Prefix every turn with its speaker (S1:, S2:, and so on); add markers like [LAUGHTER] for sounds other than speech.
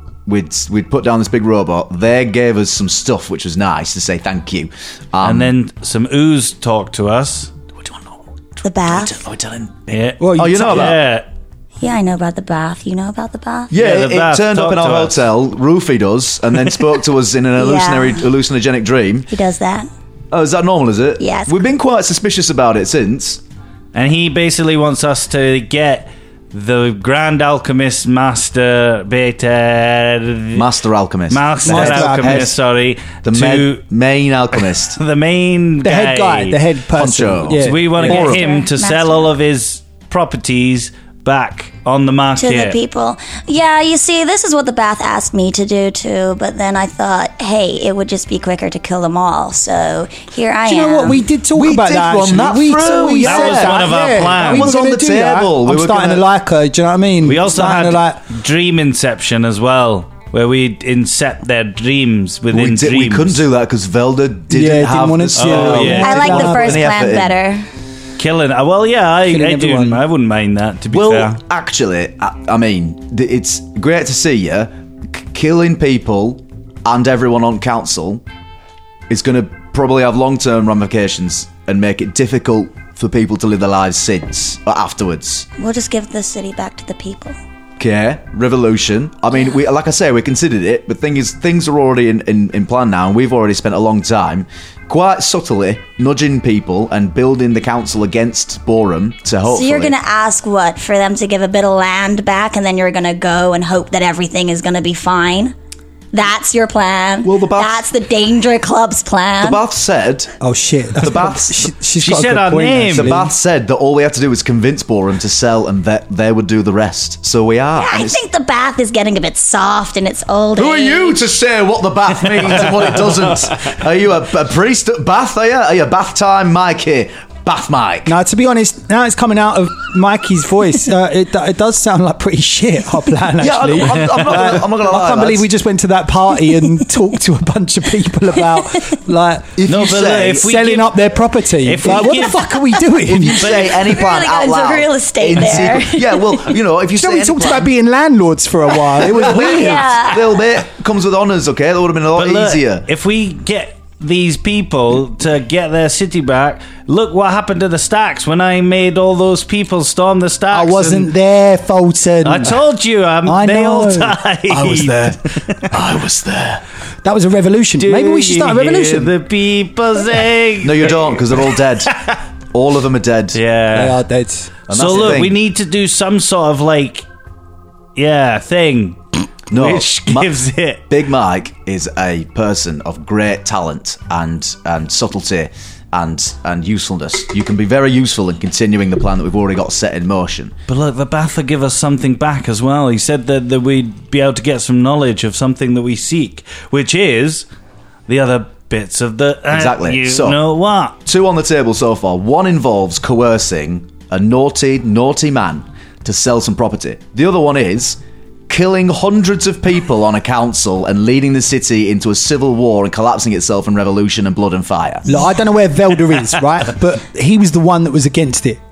S1: We'd we'd put down this big robot. They gave us some stuff, which was nice to say thank you. Um,
S2: and then some ooze talked to us.
S1: what do you want to know?
S3: The bath?
S1: Are we telling?
S2: Oh, Yeah.
S4: Well, you
S1: Oh, you know about
S2: yeah.
S3: Yeah, I know about the bath. You know about the bath?
S1: Yeah,
S2: Yeah, the
S1: it, it
S2: bath
S1: turned up in
S2: talked
S1: our
S2: to us.
S1: hotel, roofied us, and then spoke to us in an hallucinatory,
S3: [LAUGHS] Yeah.
S1: hallucinogenic dream.
S3: He does that.
S1: Oh, is that normal, is it?
S3: Yes.
S1: We've been quite suspicious about it since.
S2: And he basically wants us to get the Grand Alchemist Master Beta
S1: Master Alchemist.
S2: Master,
S1: The head-
S2: Alchemist.
S1: head-
S2: sorry,
S1: The
S2: to
S1: ma- main
S2: [LAUGHS]
S1: alchemist.
S2: the main
S4: The head guy, the head person.
S1: Poncho.
S4: Yeah.
S2: So we want to
S3: Master,
S2: get him to sell
S3: master.
S2: all of his properties back on the
S3: To
S2: market.
S3: the people. Yeah, you see, this is what the bath asked me to do too, but then I thought, hey, it would just be quicker to kill them all. So here I
S4: Do you
S3: am.
S4: know what? We did talk
S1: We
S4: about
S1: did
S4: that.
S1: run
S4: actually.
S1: that
S4: we
S1: through,
S4: we
S1: That
S4: said
S2: was one of our
S4: yeah.
S2: plans.
S4: We
S1: That was
S4: were
S1: on
S4: gonna
S1: the
S4: do that.
S1: table. We
S4: I'm
S1: were
S4: starting to
S1: gonna-
S4: like her. Do you know what I mean?
S2: We also
S4: starting
S2: had
S4: to like.
S2: dream inception as well, where we incept their dreams within
S1: We, did,
S2: dreams.
S1: we couldn't do that because Velda didn't
S4: Yeah, didn't
S1: have
S4: wanna
S1: the
S4: see it.
S1: serum.
S2: Oh, yeah.
S3: I like the
S4: Yeah.
S3: first
S1: Any effort
S3: plan
S1: in.
S3: better.
S2: killing. uh, Well, yeah, I,
S4: Killing
S2: I do.
S4: everyone.
S2: I wouldn't mind that. To be
S1: Well,
S2: fair,
S1: actually, I, I mean, th- it's great to see you. C- killing people and everyone on council is going to probably have long term ramifications and make it difficult for people to live their lives since or afterwards.
S3: We'll just give the city back to the people.
S1: Okay, revolution. I mean, we like I say, we considered it, but thing is, things are already in, in, in plan now, and we've already spent a long time quite subtly nudging people and building the council against Borum to hopefully.
S3: So you're going to ask what? For them to give a bit of land back and then you're going to go and hope that everything is going to be fine? That's your plan.
S1: Well, the bath-
S3: That's the Danger Club's plan.
S1: The Bath said.
S4: Oh shit! That's [LAUGHS]
S1: The bath-
S4: She, she's
S2: She
S4: got a
S2: said
S4: good
S2: our
S4: point,
S2: name.
S1: The
S4: actually.
S1: Bath said that all we had to do was convince Borum to sell, and that they would do the rest. So we are. and
S3: I
S1: it's-
S3: think the bath is getting a bit soft and it's old.
S1: Who are
S3: age.
S1: you to say what the
S4: [LAUGHS]
S1: bath means and what it doesn't? Are you a, a priest at Bath? Are you? Are you Bath time, Mikey? Bath Mike.
S4: Now, to be honest, now it's coming out of Mikey's
S2: [LAUGHS]
S4: voice. Uh, it, do- it does sound like pretty shit. Our plan,
S1: Yeah, I'm-
S4: actually.
S1: I'm- I'm not gonna- I'm not gonna
S4: Uh, [LAUGHS] I
S1: lie,
S4: can't believe
S1: lads.
S4: we just went to that party and [LAUGHS] talked to a bunch of people about like
S2: No,
S1: you
S2: but
S1: say-
S2: if we
S4: selling
S2: give-
S4: up their property.
S2: [LAUGHS] if we
S4: like, what
S2: give-
S4: the fuck are we doing?
S1: if you say any plan
S3: really
S1: out
S3: going to
S1: loud
S3: real estate
S1: in
S3: there.
S1: secret- yeah, well, you know, if
S4: [LAUGHS]
S1: you
S4: So
S1: say
S4: we
S1: any
S4: talked
S1: plan-
S4: about being landlords for a while.
S1: [LAUGHS]
S4: [LAUGHS] It was weird.
S3: Yeah.
S1: little bit comes with honors. Okay, that would have been a lot
S2: But look,
S1: easier.
S2: if we get these people to get their city back, look what happened to the stacks when I made all those people storm the
S4: I
S2: stacks.
S4: wasn't
S2: and-
S4: there, Fulton.
S2: I told you, um,
S4: I
S2: they all
S4: know.
S2: died.
S1: I was there. I was there.
S4: that was a revolution.
S2: Do
S4: Maybe we should start a
S2: you hear
S4: revolution.
S2: The
S4: [LAUGHS]
S2: people saying,
S1: No, you don't, because they're all
S2: [LAUGHS]
S1: dead. All of them are dead.
S2: yeah.
S4: they are dead.
S2: So
S1: that's the
S2: look,
S1: thing.
S2: we need to do some sort of like, yeah, thing
S1: no,
S2: which
S1: Ma-
S2: gives it.
S1: Big Mike is a person of great talent and and subtlety. And, and usefulness. You can be very useful in continuing the plan that we've already got set in motion.
S2: But look, the Batha give us something back as well. He said that, that we'd be able to get some knowledge of something that we seek, which is the other bits of the uh,
S1: Exactly.
S2: You
S1: So-
S2: know what?
S1: Two on the table so far. One involves coercing a naughty, naughty man to sell some property. The other one is killing hundreds of people on a council and leading the city into a civil war and collapsing itself in revolution and blood and fire.
S4: [LAUGHS] Look, I don't know where Velder is, right? But he was the one that was against it.